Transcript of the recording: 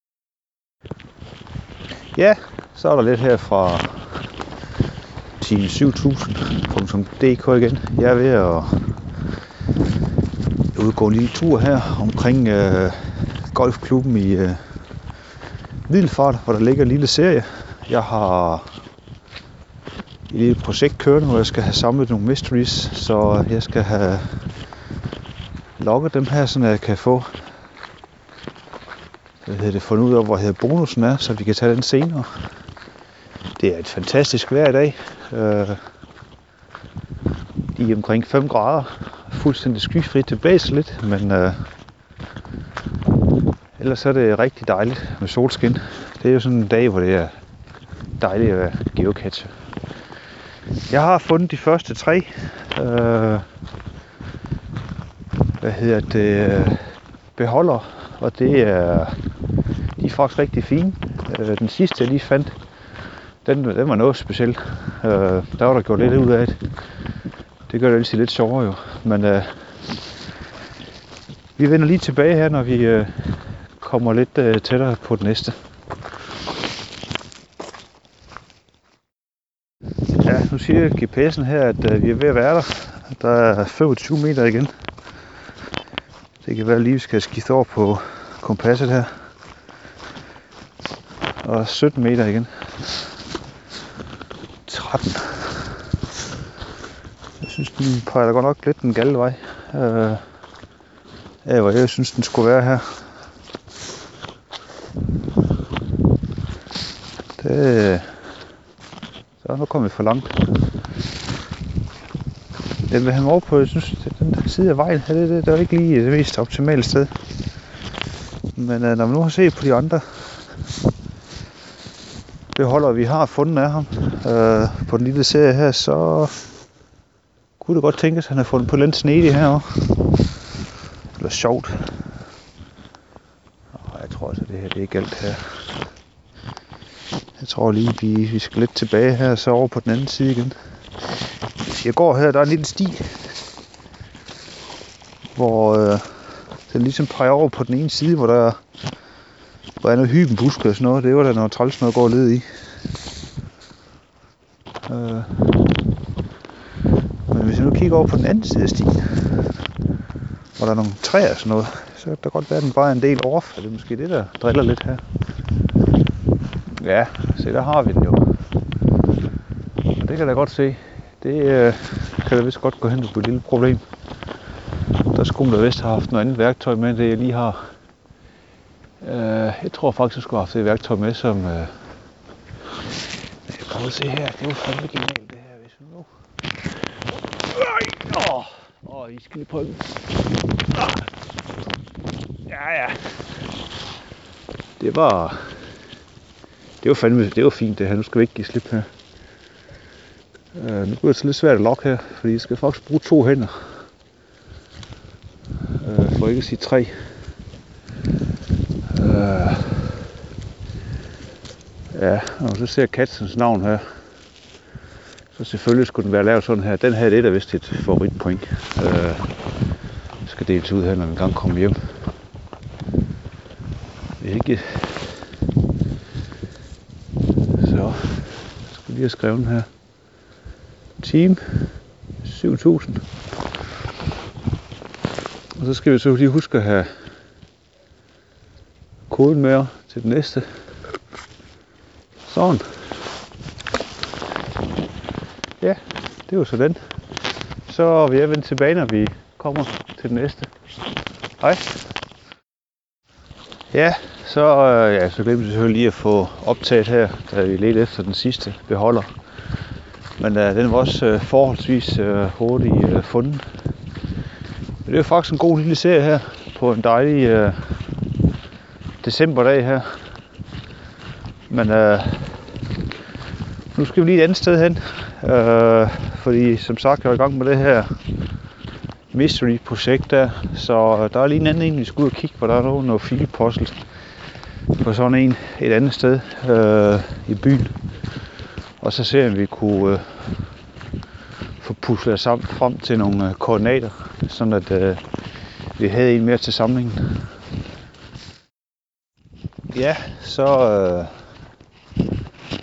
Ja, så er der lidt her fra team7000.dk igen. Jeg er ved at udgå en lille tur her omkring øh, golfklubben i øh, Middelfart, hvor der ligger en lille serie. Jeg har et lille projekt kørende, hvor jeg skal have samlet nogle mysteries, så jeg skal have logget dem her, så jeg kan få hvad hedder det, fundet ud af, hvor hedder bonusen er, så vi kan tage den senere. Det er et fantastisk vejr i dag. Øh, lige omkring 5 grader. Fuldstændig skyfrit. Det blæser lidt, men øh, ellers er det rigtig dejligt med solskin. Det er jo sådan en dag, hvor det er dejligt at være geocacher. Jeg har fundet de første tre. Øh, hvad hedder det? øh, Beholder. Og det er de er faktisk rigtig fine. Øh, den sidste, jeg lige fandt, den, den var noget speciel. Øh, der var der gjort lidt ud af det. Det gør det altid lidt sjovere jo. Men øh, vi vender lige tilbage her, når vi øh, kommer lidt øh, tættere på det næste. Ja, Ja, nu siger GPS'en her, at øh, vi er ved at være der. Der er 25 meter igen. Det kan være, at lige vi skal skifte over på kompasset her. Og 17 meter igen. 13. Jeg synes, den peger godt nok lidt den galde vej. Øh, af, hvor jeg synes, den skulle være her. Det, så nu kommer vi for langt. Den vil han over på, jeg synes, det er den der side af vejen, her, det, det, det er ikke lige det mest optimale sted. Men øh, når man nu har set på de andre beholder, vi har fundet af ham øh, på den lille serie her, så kunne det godt tænkes, at han har fundet på lidt snedig herovre. Eller sjovt. Åh, jeg tror altså, det her det er ikke alt her. Jeg tror lige, vi, vi skal lidt tilbage her, så over på den anden side igen. Hvis jeg går her, der er en lille sti, hvor øh, den ligesom peger over på den ene side, hvor der hvor er noget hybenbuske og sådan noget. Det var da noget træls noget at gå og lede i. Øh. Men hvis jeg nu kigger over på den anden side af stien, hvor der er nogle træer og sådan noget, så kan der godt være, at den bare er en del off. Er det måske det, der driller lidt her? Ja, se, der har vi den jo. Og det kan jeg da godt se. Det øh, kan da vist godt gå hen og blive et lille problem. Der skulle man da vist have haft noget andet værktøj med, end det jeg lige har. Øh, jeg tror faktisk, jeg skulle have haft det værktøj med, som... Øh, jeg skal prøve at se her. Det var fandme genialt, det her, hvis vi nu... Øj, åh, åh, I skal lige prøve. Ah. Ja, ja. Det var... Det var fandme, det var fint det her. Nu skal vi ikke give slip her. Øh, nu bliver det så lidt svært at lokke her, fordi jeg skal faktisk bruge to hænder. Øh, for ikke at sige tre. Øh. Ja, og så ser Katsens navn her. Så selvfølgelig skulle den være lavet sådan her. Den her det er da vist et favoritpoint. Øh, skal deles ud her, når vi engang kommer hjem. Hvis ikke... Så... Jeg skal lige have skrevet den her. Team 7000. Og så skal vi så lige huske at have koden med jer til den næste. Sådan. Ja, det var så den. Så vil jeg vende tilbage, når vi kommer til den næste. Hej. Ja, så, øh, ja, så glemte jeg selvfølgelig lige at få optaget her, da vi ledte efter den sidste beholder. Men øh, den var også øh, forholdsvis øh, hurtigt øh, fundet. Men det er faktisk en god lille serie her på en dejlig øh, decemberdag her. Men øh, nu skal vi lige et andet sted hen. Øh, fordi som sagt, jeg er i gang med det her mystery-projekt der. Så øh, der er lige en anden en, vi skal ud og kigge på. Der er noget, noget filpuzzle på sådan en et andet sted øh, i byen. Og så ser vi, om vi kunne øh, få puslet sammen frem til nogle øh, koordinater, sådan at øh, vi havde en mere til samlingen. Ja, så øh,